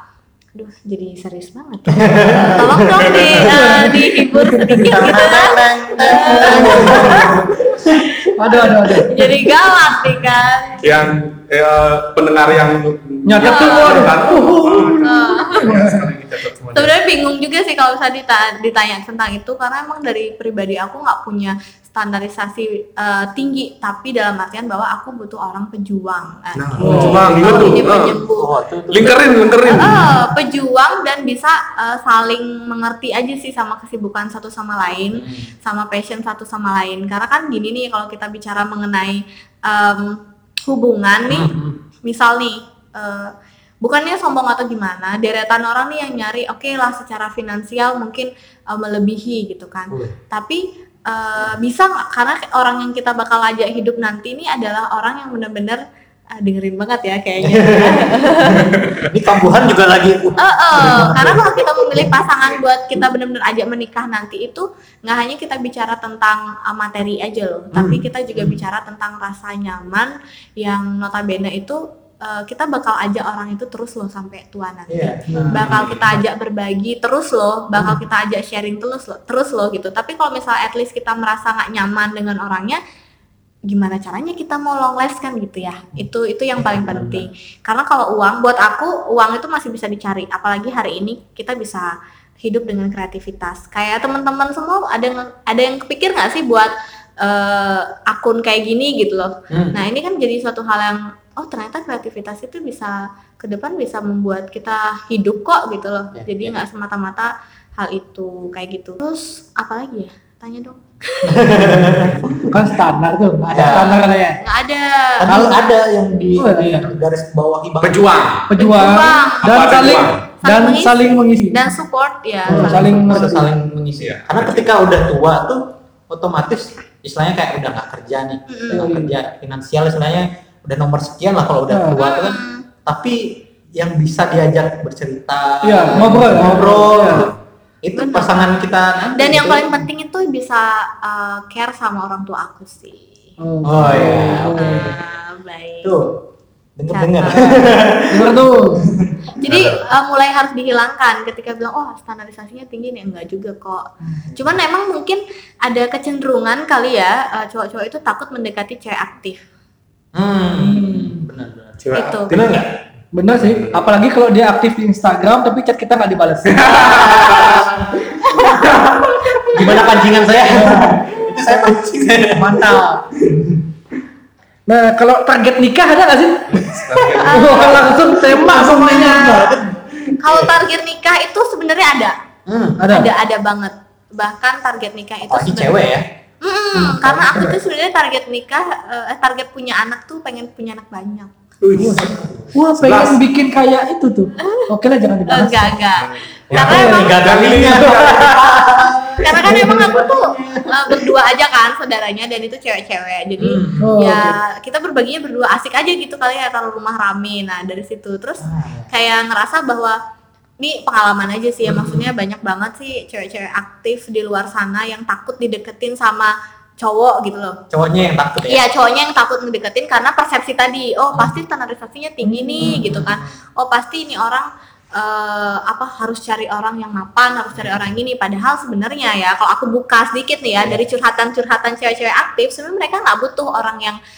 aduh jadi serius banget. Eh, Tolong dong di eh, dihibur sedikit gitu kan. Aduh, aduh, aduh. Jadi galak nih kan. Yang eh, pendengar yang Nyatet tuh, waduh. Nyatet. Eh. Ya, sekarang dicatat semuanya. sebenarnya bingung juga sih kalau misalnya dita- ditanya tentang itu karena emang dari pribadi aku nggak punya standarisasi eh, tinggi tapi dalam artian bahwa aku butuh orang pejuang Eh, Nah, gitu. pejuang, iya Kalau tuh, ini ah. penyembuh. Oh, itu- itu- Lingkarin, Iya. lingkarin. Eh, pejuang dan bisa eh, saling mengerti aja sih sama kesibukan satu sama lain Hmm. sama passion satu sama lain karena kan gini nih kalau kita bicara mengenai em, hubungan nih Hmm. misal nih eh, bukannya sombong atau gimana deretan orang nih yang nyari oke lah secara finansial mungkin eh, melebihi gitu kan Wih. tapi eh, bisa nggak karena orang yang kita bakal ajak hidup nanti ini adalah orang yang bener-bener ah, dengerin banget ya kayaknya Ini kambuhan juga lagi. uh, Eh, eh, karena kalau kita memilih pasangan buat kita benar-benar ajak menikah nanti itu nggak hanya kita bicara tentang eh, materi aja loh, tapi kita juga bicara tentang rasa nyaman yang notabene itu eh, kita bakal ajak orang itu terus loh sampai tua nanti. Iya. Hmm. Bakal kita ajak berbagi terus loh, bakal kita ajak sharing terus loh, terus loh gitu. Tapi kalau misalnya at least kita merasa nggak nyaman dengan orangnya, gimana caranya kita mau long last kan gitu ya itu itu yang paling penting karena kalau uang buat aku uang itu masih bisa dicari apalagi hari ini kita bisa hidup dengan kreativitas kayak teman-teman semua ada yang- ada yang kepikir nggak sih buat eh, akun kayak gini gitu loh Hmm. nah ini kan jadi suatu hal yang oh ternyata kreativitas itu bisa ke depan bisa membuat kita hidup kok gitu loh Ya, jadi ya. nggak semata-mata hal itu kayak gitu terus apalagi ya tanya dong Kan standar tuh. Ada Ya. standar ada ya. nggak ada Tadi Nah, ada yang di, Oh, di iya. garis bawah ibang. Pejuang. Pejuang Pejuang. dan Apa saling pejuang? dan Saling saling mengisi. dan support ya Oh, saling Bisa saling mengisi. Iya. Karena ketika udah tua tuh otomatis istilahnya kayak udah nggak kerja nih udah nggak Mm. kerja finansial istilahnya udah nomor sekian lah kalau udah Nah. tua tuh kan tapi yang bisa diajak bercerita Iya, ngobrol. ngobrol Iya. itu pasangan kita nanti Dan yang gitu. paling penting itu bisa eh, care sama orang tua aku sih. Oh, gitu. iya, oke. Ah, baik. tuh denger dengar Dengar tuh. Jadi eh, mulai harus dihilangkan ketika bilang oh standarisasinya tinggi nih enggak juga kok. Hmm. Cuman emang mungkin ada kecenderungan kali ya eh, cowok-cowok itu takut mendekati cewek aktif. hmm benar benar Itu. benar nggak Bener sih. Apalagi kalau dia aktif di Instagram tapi chat kita nggak dibalas. gimana pancingan saya itu saya pancing mantap Nah, kalau target nikah ada nggak sih? Instagram. Wah, langsung tembak semuanya. Kalau target nikah itu sebenarnya ada. hmm Ada. Ada ada banget. Bahkan target nikah itu apalagi sebenarnya- cewek ya Mm, karena aku tuh sebenarnya target nikah eh, target punya anak tuh pengen punya anak banyak. Wah, pengen bikin kayak itu tuh. Oke lah, jangan Eh, dibalas. enggak enggak. Ya, Karena emang tiga kalinya karena kan emang aku tuh eh, berdua aja kan saudaranya dan itu cewek-cewek jadi Hmm. Oh, ya kita berbaginya berdua asik aja gitu kali ya kalau rumah rame nah dari situ terus kayak ngerasa bahwa ini pengalaman aja sih ya maksudnya banyak banget sih cewek-cewek aktif di luar sana yang takut dideketin sama cowok gitu loh cowoknya yang takut ya Iya cowoknya yang takut mendeketin karena persepsi tadi, oh pasti standarisasinya tinggi nih Hmm. gitu kan, oh pasti ini orang eh, apa harus cari orang yang mapan, harus cari orang gini. Padahal sebenarnya ya kalau aku buka sedikit nih Iya. ya dari curhatan-curhatan cewek-cewek aktif, sebenarnya mereka nggak butuh orang yang